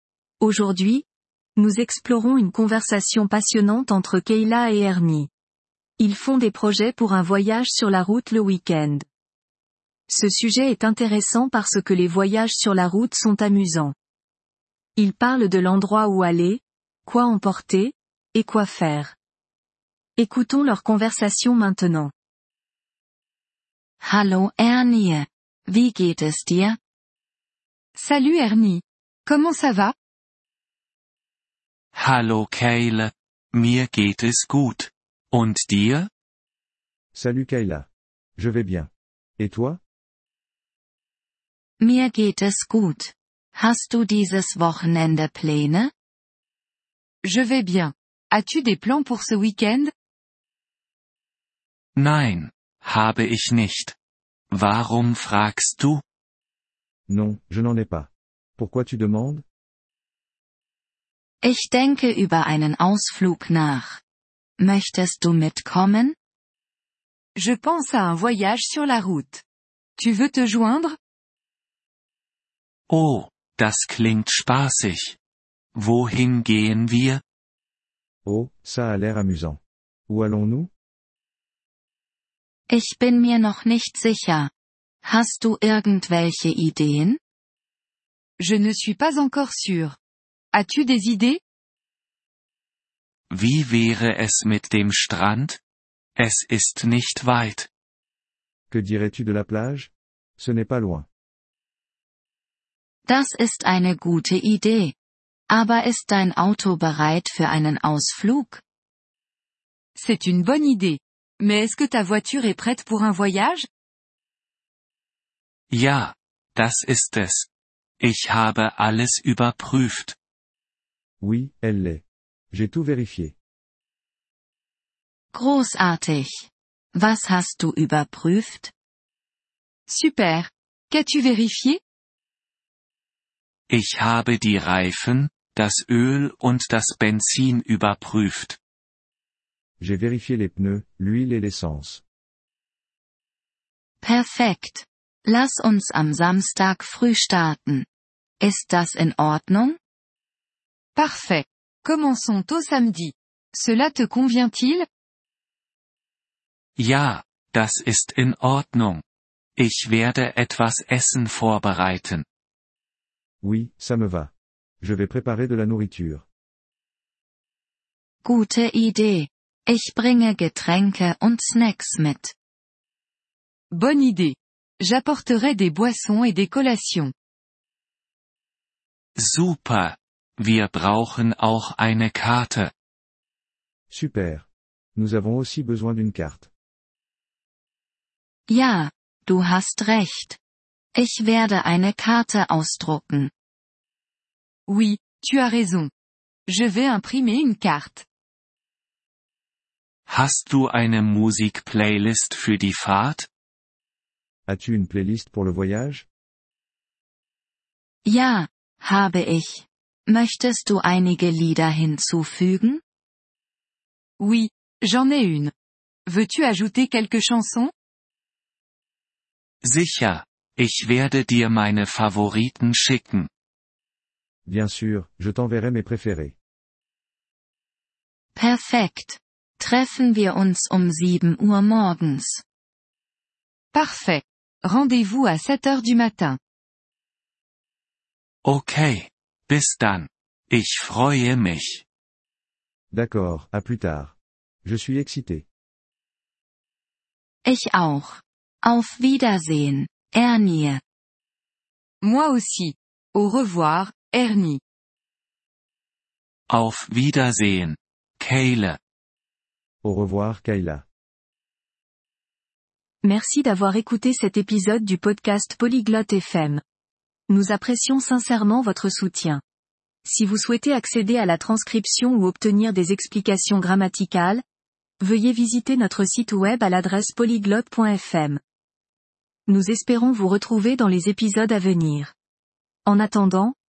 Aujourd'hui, nous explorons une conversation passionnante entre Kayla et Ernie. Ils font des projets pour un voyage sur la route le week-end. Ce sujet est intéressant parce que les voyages sur la route sont amusants. Ils parlent de l'endroit où aller, quoi emporter, et quoi faire. Écoutons leur conversation maintenant. Hallo Ernie. Wie geht es dir? Salut Ernie. Comment ça va? Hallo Kayla. Mir geht es gut. Und dir? Salut Kayla. Je vais bien. Et toi? Mir geht es gut. Hast du dieses Wochenende Pläne? Je vais bien. As-tu des plans pour ce week-end? Nein, habe ich nicht. Warum fragst du? Non, je n'en ai pas. Pourquoi tu demandes? Ich denke über einen Ausflug nach. Möchtest du mitkommen? Je pense à un voyage sur la route. Tu veux te joindre? Oh, das klingt spaßig. Wohin gehen wir? Oh, ça a l'air amusant. Où allons-nous? Ich bin mir noch nicht sicher. Hast du irgendwelche Ideen? Je ne suis pas encore sûr. As-tu des idées? Wie wäre es mit dem Strand? Es ist nicht weit. Que dirais-tu de la plage? Ce n'est pas loin. Das ist eine gute Idee. Aber ist dein Auto bereit für einen Ausflug? C'est une bonne idée. Mais est-ce que ta voiture est prête pour un voyage? Ja, das ist es. Ich habe alles überprüft. Oui, elle l'est. J'ai tout vérifié. Großartig. Was hast du überprüft? Super. Qu'as-tu vérifié? Ich habe die Reifen, das Öl und das Benzin überprüft. J'ai vérifié les pneus, l'huile et l'essence. Perfekt. Lass uns am Samstag früh starten. Ist das in Ordnung? Parfait. Commençons au samedi. Cela te convient-il? Ja, das ist in Ordnung. Ich werde etwas Essen vorbereiten. Oui, ça me va. Je vais préparer de la nourriture. Gute Idee. Ich bringe Getränke und Snacks mit. Bonne idée. J'apporterai des boissons et des collations. Super. Wir brauchen auch eine Karte. Super. Nous avons aussi besoin d'une carte. Ja, du hast recht. Ich werde eine Karte ausdrucken. Oui, tu as raison. Je vais imprimer une carte. Hast du eine Musikplaylist für die Fahrt? As-tu une playlist pour le voyage? Ja, habe ich. Möchtest du einige Lieder hinzufügen? Oui, j'en ai une. Veux-tu ajouter quelques chansons? Sicher. Ich werde dir meine Favoriten schicken. Bien sûr, je t'enverrai mes préférés. Perfekt. Treffen wir uns um 7 Uhr morgens. Parfait. Rendez-vous à 7 heures du matin. Okay. Bis dann. Ich freue mich. D'accord, à plus tard. Je suis excité. Ich auch. Auf Wiedersehen, Ernie. Moi aussi. Au revoir, Ernie. Auf Wiedersehen. Kayla. Au revoir, Kayla. Merci d'avoir écouté cet épisode du podcast Polyglotte FM. Nous apprécions sincèrement votre soutien. Si vous souhaitez accéder à la transcription ou obtenir des explications grammaticales, veuillez visiter notre site web à l'adresse polyglotte.fm. Nous espérons vous retrouver dans les épisodes à venir. En attendant,